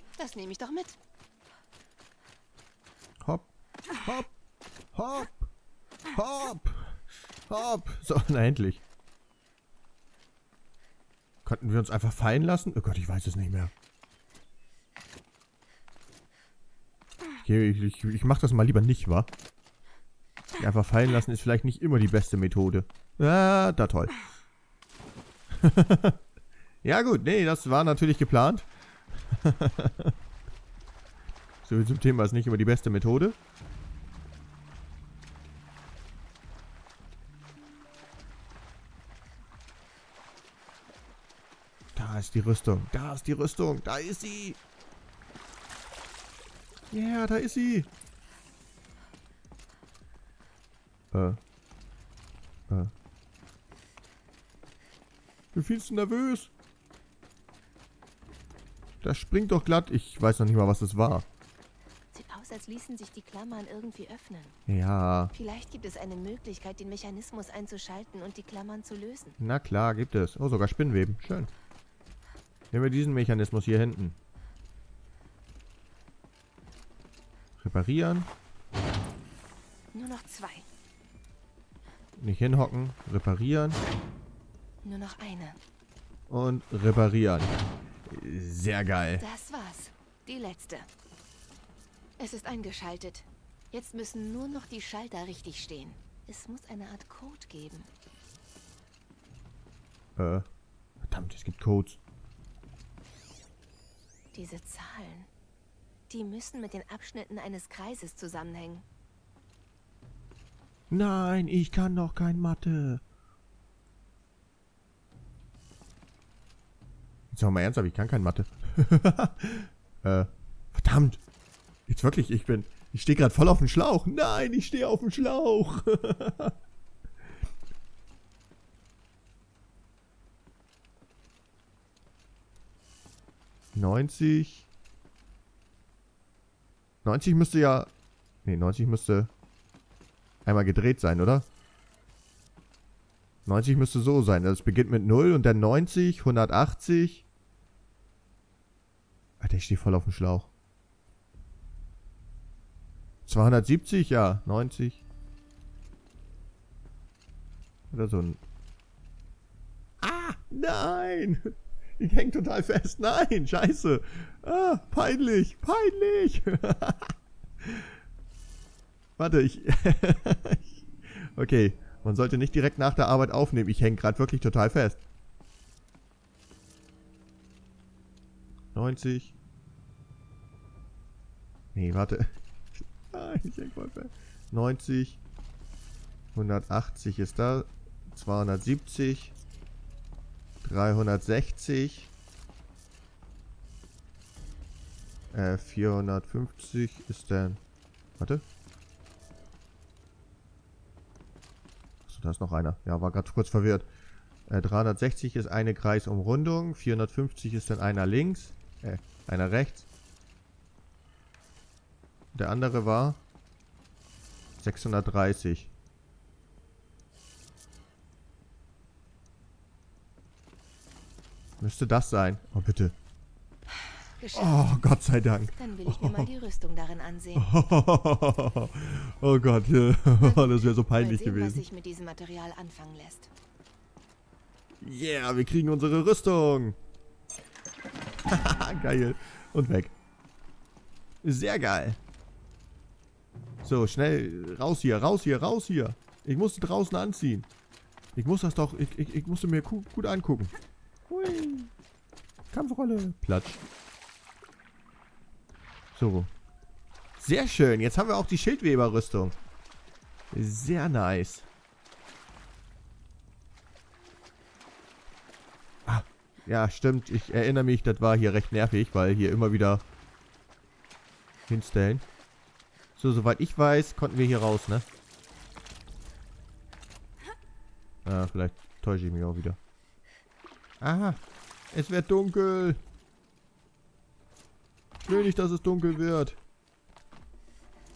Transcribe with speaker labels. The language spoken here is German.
Speaker 1: Das nehme ich doch mit.
Speaker 2: Hopp. Hopp. Hopp. Hopp. Hopp. So, na endlich. Könnten wir uns einfach fallen lassen? Oh Gott, ich weiß es nicht mehr. Ich, ich, ich, ich mach das mal lieber nicht, wa? Einfach fallen lassen ist vielleicht nicht immer die beste Methode. Ah, da toll. ja gut, nee, das war natürlich geplant. so viel zum Thema ist nicht immer die beste Methode. Die Rüstung. Da ist die Rüstung. Da ist sie. Ja, yeah, da ist sie. Äh. bin viel zu nervös. Das springt doch glatt. Ich weiß noch nicht mal, was das war.
Speaker 1: Sieht aus, als ließen sich die Klammern irgendwie öffnen.
Speaker 2: Ja,
Speaker 1: Vielleicht gibt es eine Möglichkeit, den Mechanismus einzuschalten und die Klammern zu lösen.
Speaker 2: na klar, gibt es. Oh, sogar Spinnweben. Schön. Nehmen wir diesen Mechanismus hier hinten. Reparieren.
Speaker 1: Nur noch zwei.
Speaker 2: Nicht hinhocken. Reparieren.
Speaker 1: Nur noch eine.
Speaker 2: Und reparieren. Sehr geil.
Speaker 1: Das war's. Die letzte. Es ist eingeschaltet. Jetzt müssen nur noch die Schalter richtig stehen. Es muss eine Art Code geben.
Speaker 2: Äh. Verdammt, es gibt Codes.
Speaker 1: Diese Zahlen. Die müssen mit den Abschnitten eines Kreises zusammenhängen.
Speaker 2: Nein, ich kann noch kein Mathe. Jetzt mal ernsthaft, ich kann kein Mathe. äh, verdammt. Jetzt wirklich, ich bin... Ich stehe gerade voll auf dem Schlauch. Nein, ich stehe auf dem Schlauch. Neunzig. 90 müsste ja... Nee, 90 müsste einmal gedreht sein, oder? 90 müsste so sein. Das beginnt mit 0 und dann 90, 180. Alter, ich stehe voll auf dem Schlauch. 270, ja, 90. Oder so ein... Ah, nein! Ich häng total fest. Nein, scheiße. Ah, peinlich, peinlich. Warte, ich... okay, man sollte nicht direkt nach der Arbeit aufnehmen. Ich hänge gerade wirklich total fest. 90. Nee, warte. Nein, ich häng voll fest. 90. 180 ist da. 270. 360. Äh, 450 ist dann... Warte. Achso, da ist noch einer. Ja, war gerade kurz verwirrt. Äh, 360 ist eine Kreisumrundung. 450 ist dann einer links. Äh, einer rechts. Der andere war 630. Müsste das sein. Oh, bitte.
Speaker 1: Geschafft.
Speaker 2: Oh, Gott sei Dank.
Speaker 1: Dann will ich mir mal die Rüstung darin ansehen.
Speaker 2: oh Gott, das wäre so peinlich
Speaker 1: sehen, was
Speaker 2: gewesen.
Speaker 1: sich mit diesem Material anfangen lässt.
Speaker 2: Yeah, wir kriegen unsere Rüstung. geil. Und weg. Sehr geil. So, schnell raus hier, raus hier, raus hier. Ich musste draußen anziehen. Ich muss das doch, ich, ich, ich musste mir gut angucken. Hui. Kampfrolle. Platsch. So. Sehr schön. Jetzt haben wir auch die Schildweberrüstung. Sehr nice. Ah, ja, stimmt. Ich erinnere mich, das war hier recht nervig, weil hier immer wieder hinstellen. So, soweit ich weiß, konnten wir hier raus, ne? Ah, vielleicht täusche ich mich auch wieder. Aha, es wird dunkel. Ich will nicht, dass es dunkel wird.